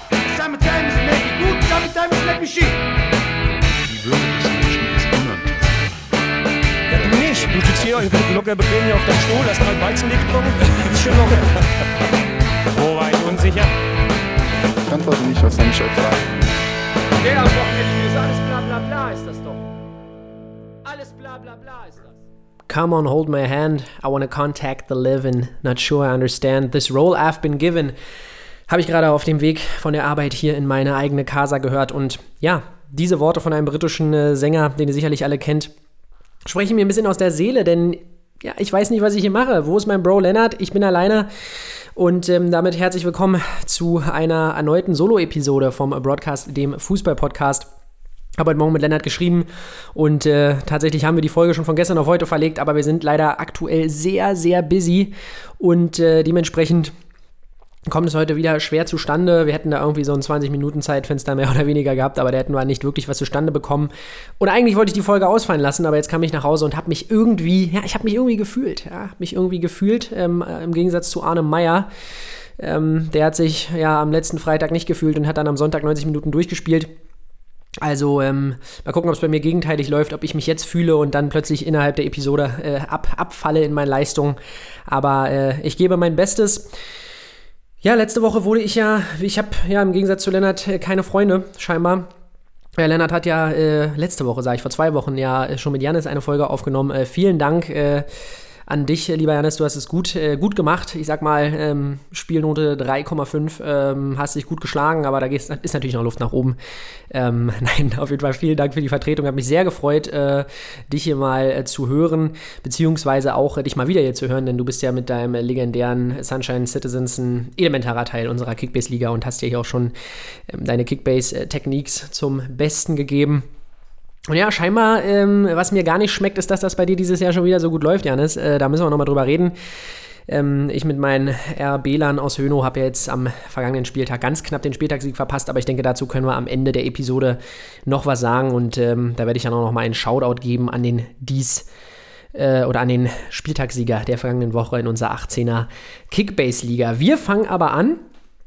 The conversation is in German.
locker bequem hier auf deinem Stuhl, hast mal Weizenbier getrunken. Ist schon locker. Wo war ich unsicher? Ich antworte nicht auf seine Frage. Der am Wochenende ist alles bla bla bla ist das doch. Alles bla bla bla ist das. Come on, hold my hand. I want to contact the living. Not sure I understand this role I've been given. Habe ich gerade auf dem Weg von der Arbeit hier in meine eigene Casa gehört. Und ja, diese Worte von einem britischen äh, Sänger, den ihr sicherlich alle kennt, sprechen mir ein bisschen aus der Seele, denn ja, ich weiß nicht, was ich hier mache. Wo ist mein Bro Leonard? Ich bin alleine. Und ähm, damit herzlich willkommen zu einer erneuten Solo-Episode vom Broadcast, dem Fußball-Podcast. Habe heute Morgen mit Lennart geschrieben und äh, tatsächlich haben wir die Folge schon von gestern auf heute verlegt, aber wir sind leider aktuell sehr, sehr busy und äh, dementsprechend kommt es heute wieder schwer zustande. Wir hätten da irgendwie so ein 20-Minuten-Zeitfenster mehr oder weniger gehabt, aber da hätten wir nicht wirklich was zustande bekommen. Und eigentlich wollte ich die Folge ausfallen lassen, aber jetzt kam ich nach Hause und habe mich irgendwie, ja, ich habe mich irgendwie gefühlt, ja, mich irgendwie gefühlt, ähm, im Gegensatz zu Arne Meyer. Ähm, der hat sich ja am letzten Freitag nicht gefühlt und hat dann am Sonntag 90 Minuten durchgespielt. Also ähm, mal gucken, ob es bei mir gegenteilig läuft, ob ich mich jetzt fühle und dann plötzlich innerhalb der Episode äh, ab, abfalle in meinen Leistungen. Aber äh, ich gebe mein Bestes. Ja, letzte Woche wurde ich ja, ich habe ja im Gegensatz zu Lennart äh, keine Freunde, scheinbar. Ja, Lennart hat ja äh, letzte Woche, sage ich, vor zwei Wochen ja äh, schon mit Janis eine Folge aufgenommen. Äh, vielen Dank äh, an dich, lieber Janis, du hast es gut, äh, gut gemacht. Ich sag mal, ähm, Spielnote 3,5, ähm, hast dich gut geschlagen, aber da ist natürlich noch Luft nach oben. Ähm, nein, auf jeden Fall vielen Dank für die Vertretung. Hat mich sehr gefreut, äh, dich hier mal äh, zu hören, beziehungsweise auch äh, dich mal wieder hier zu hören, denn du bist ja mit deinem legendären Sunshine Citizens ein elementarer Teil unserer Kickbase-Liga und hast ja hier auch schon ähm, deine Kickbase-Techniques zum Besten gegeben. Und ja, scheinbar, ähm, was mir gar nicht schmeckt, ist, dass das bei dir dieses Jahr schon wieder so gut läuft, Janis. Äh, da müssen wir nochmal drüber reden. Ähm, ich mit meinen RB-Lern aus Hönow habe ja jetzt am vergangenen Spieltag ganz knapp den Spieltagssieg verpasst, aber ich denke, dazu können wir am Ende der Episode noch was sagen und ähm, da werde ich dann auch nochmal einen Shoutout geben an den dies äh, oder an den Spieltagssieger der vergangenen Woche in unserer 18er Kickbase-Liga. Wir fangen aber an